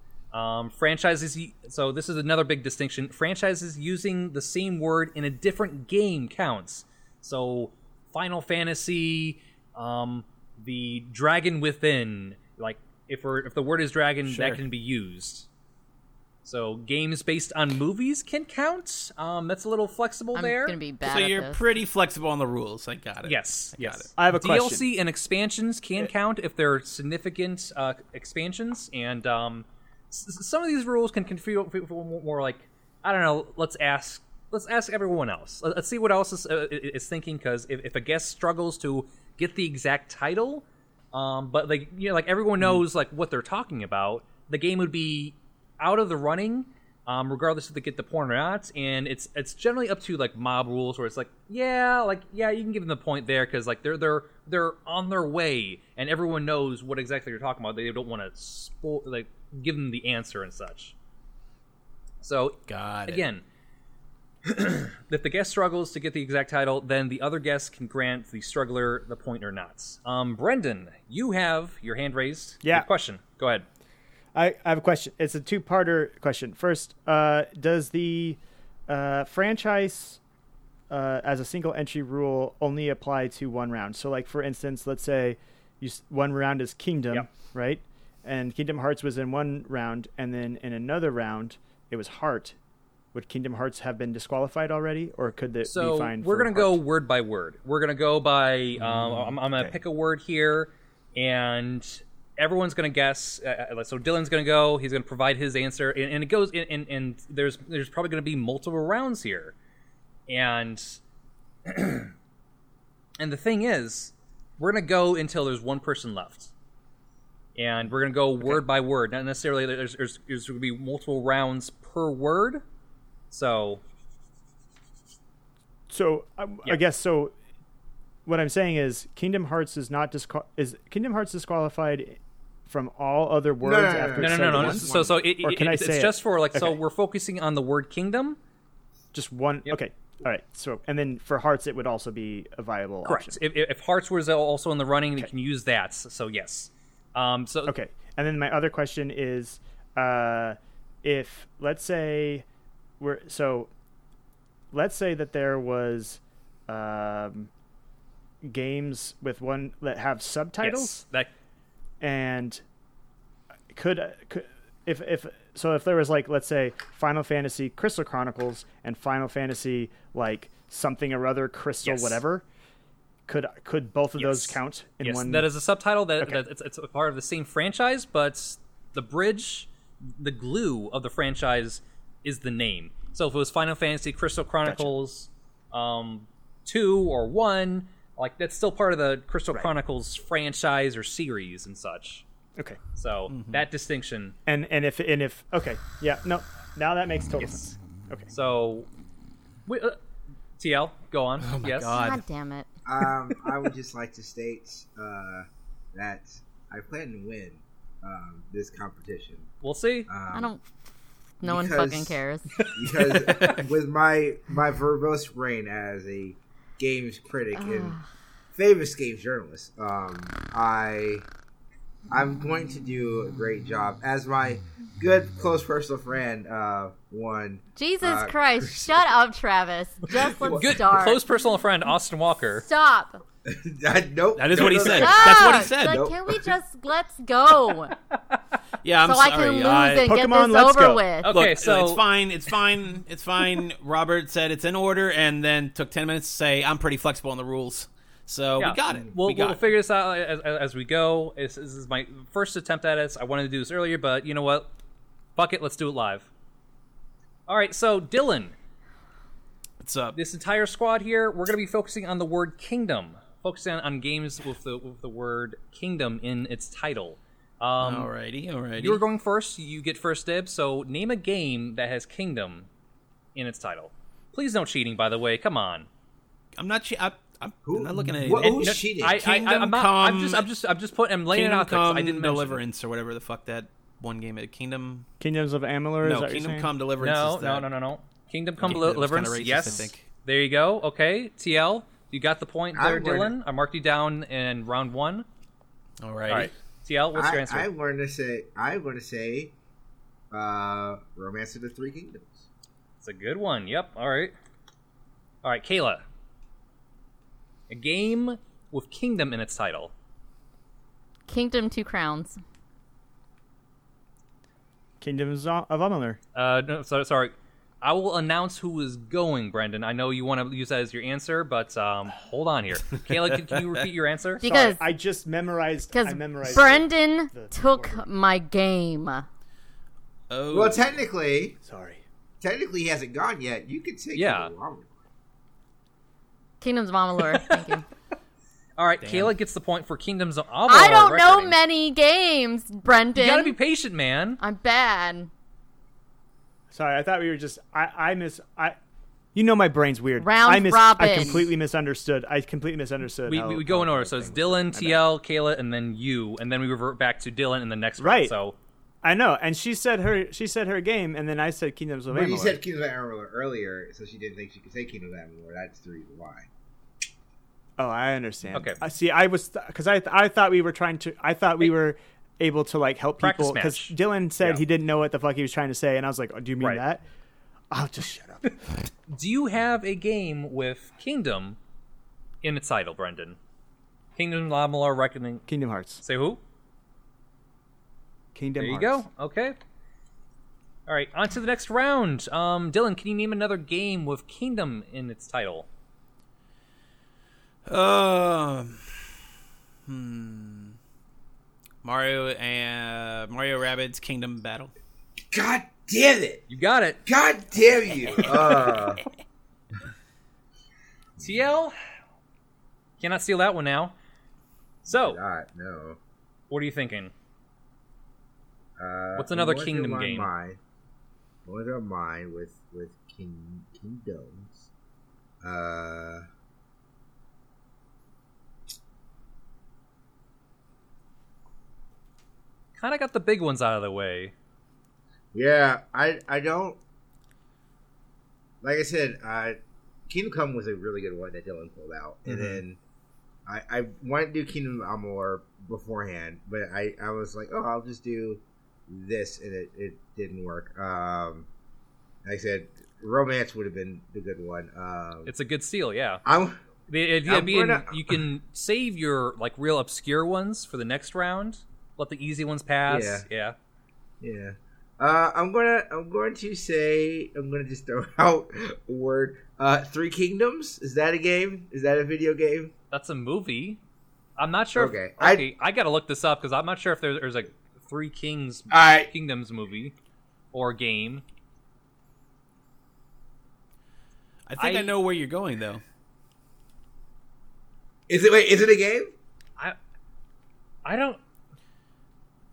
Um, franchises. y- So this is another big distinction. Franchises using the same word in a different game counts. So Final Fantasy, um, the Dragon Within. Like if we're, if the word is dragon, Sure. that can be used. So games based on movies can count. Um, that's a little flexible I'm there. gonna be bad. So at you're this. pretty flexible on the rules. I got it. Yes, I got yes. it. Uh, I have a DLC question. and expansions can count if they're significant uh, expansions, and um, s- s- some of these rules can feel feel more like I don't know. Let's ask. Let's ask everyone else. Let- Let's see what else is, uh, i- is thinking. Because if, if a guest struggles to get the exact title, um, but like you know, like Hmm. everyone knows like what they're talking about, the game would be out of the running, um, regardless if they get the point or not. And it's it's generally up to like mob rules where it's like, yeah, like yeah, you can give them the point there because like they're they're they're on their way, and everyone knows what exactly you're talking about. They don't want to spoil like give them the answer and such. So Got it. again. if the guest struggles to get the exact title, then the other guest can grant the struggler the point or not. Um, Brendan, you have your hand raised. Yeah. Good question. Go ahead. I, I have a question. It's a two-parter question. First, uh, does the uh, franchise uh, as a single entry rule only apply to one round? So, like for instance, let's say you s- one round is Kingdom, Yep. right? And Kingdom Hearts was in one round, and then in another round it was Heart. Would Kingdom Hearts have been disqualified already, or could that so be fine? we're for gonna go Heart? word by word we're gonna go by um, I'm, I'm gonna okay. pick a word here and everyone's gonna guess uh, uh, so dylan's gonna go he's gonna provide his answer and, and it goes and, and, and there's there's probably gonna be multiple rounds here and and the thing is we're gonna go until there's one person left and we're gonna go word by word not necessarily there's there's, there's gonna be multiple rounds per word so So I, I Yeah. guess so. What I'm saying is, Kingdom Hearts is not disqual is Kingdom Hearts disqualified from all other words no, no, after no, no, it no, said no, no. once? So, so it, Or it- can I it's, say it's it? just for like. So Okay. we're focusing on the word kingdom. Just one. Okay. All right. So, and then for hearts, it would also be a viable Correct. option. If, if if hearts was also in the running, we can use that. So yes. Um. So Okay. And then my other question is, uh, if let's say we're so, let's say that there was um, games with one that have subtitles. yes, that and could, could if if so if there was like let's say Final Fantasy Crystal Chronicles and Final Fantasy like something or other Crystal Yes. whatever could could both of those Yes. count in yes, one that is a subtitle. That, Okay. that it's, it's a part of the same franchise, but the bridge, the glue of the franchise, is the name. So if it was Final Fantasy Crystal Chronicles, um, two or one, like that's still part of the Crystal Chronicles franchise or series and such. okay So Mm-hmm. that distinction and and if and if okay yeah no now that makes total sense okay So, we, uh, TL, go on. yes. Oh God. God damn it. um, I would just like to state uh, that I plan to win um, this competition. We'll see. I don't. No one Um, because- fucking cares. because with my my verbose brain as a games critic and Ah. famous games journalist, um, I I'm going to do a great job as my good close personal friend uh, one. Jesus Uh, Christ! Shut up, Travis. Just let's Good, start. close personal friend Austin Walker. Stop. nope, That is no, what he no, no. said. Stop. That's what he said. Like, Nope. Can we just let's go Yeah, I'm so sorry. I can lose I- and get Pokemon, this let's over go. with? Okay, Look, so it's fine. It's fine. It's fine. Robert said it's in order, and then took ten minutes to say I'm pretty flexible on the rules. So yeah, we got it. We'll, we got we'll it. figure this out as, as, as we go. This, this is my first attempt at it. I wanted to do this earlier, but you know what? Fuck it. Let's do it live. All right. So, Dylan, What's up? this entire squad here, we're going to be focusing on the word kingdom, focusing on, on games with the with the word kingdom in its title. Um, Alrighty, alrighty. You were going first. You get first dibs. So name a game that has "Kingdom" in its title. Please no cheating, by the way. Come on. I'm not. Che- I, I'm Who- not looking at wha- anything. who's No, cheating? I, I, I, Kingdom am not, I'm Come- just, I'm just, I'm just putting. I'm laying Kingdom it out there. 'cause I Come didn't mention it. Deliverance or whatever the fuck that one game is. Kingdom. Kingdoms of Amalur No, is that what you're Kingdom saying? Come Deliverance. No, is no, that. no, no, no. Kingdom Come Yeah, that was Deliverance. kinda racist, yes. I think. There you go. Okay, TL, you got the point I'm there, going to- Dylan. I marked you down in round one. Alrighty. All right, TL, what's your I, answer? I'm going to say. I'm going to say. Uh, Romance of the Three Kingdoms. It's a good one. Yep. All right. All right, Kayla. A game with kingdom in its title. Kingdom Two Crowns. Kingdoms of Amalur. Uh, no, so, sorry. I will announce who is going, Brendan. I know you want to use that as your answer, but um, hold on here. Kayla, can, can you repeat your answer? Because I just memorized. I because memorized. it. Brendan the- the took my game. Oh, Well, technically, Sorry. technically he hasn't gone yet. You could say Yeah. Kingdom of Amalur. Kingdoms of Amalur. Thank you. All right, Kayla gets the point for Kingdoms of Amalur. I don't know recording. many games, Brendan. You gotta be patient, man. I'm bad. Sorry. I thought we were just. I. I miss. I. You know my brain's weird. Round I mis- I robin. completely misunderstood. I completely misunderstood. We, how- we, we go in how order, that so it's thing- Dylan, TL, Kayla, and then you, and then we revert back to Dylan in the next round. Right. So I know, and she said her. She said her game, and then I said Kingdoms of But you Amalur. said Kingdom of Amalur earlier, so she didn't think she could say Kingdom of Amalur. That's the reason why. oh, I understand. Okay. I see. I was because I. I thought we were trying to. I thought we were able to like help Practice people because match. Dylan said Yeah. he didn't know what the fuck he was trying to say, and I was like, oh, "Do you mean Right. that?" I'll just shut up. Do you have a game with Kingdom in its title, Brendan? Kingdom Lamalor Reckoning. Kingdom Hearts. Say who? Kingdom. There you Hearts. go. Okay. All right, on to the next round. Um, Dylan, can you name another game with Kingdom in its title? Uh, hmm. Mario and Mario Rabbids Kingdom Battle. God damn it! You got it. God damn you! Uh, TL cannot steal that one now. So, God no. what are you thinking? Uh, What's another I wonder kingdom why game? Mine, I wonder why mine with with king kingdoms. Uh, Kind of got the big ones out of the way. yeah, I I don't. Like I said, uh, Kingdom Come was a really good one that Dylan pulled out, and then I I wanted to do Kingdom of Amalur beforehand, but I I was like, oh, I'll just do this, and it it didn't work. Um, like I said, romance would have been the good one. Um, It's a good steal, yeah. I'm. The idea I'm being gonna- you can save your like real obscure ones for the next round. Let the easy ones pass. Yeah. yeah. Yeah. Uh, I'm gonna I'm going to say I'm gonna just throw out a word. Uh, Three Kingdoms is that a game? Is that a video game? That's a movie. I'm not sure. Okay, If, I- okay, I, gotta look this up because I'm not sure if there, there's a Three Kings All right, Kingdoms movie or game. I think I, I- know where you're going though. is it wait? Is it a game? I I don't.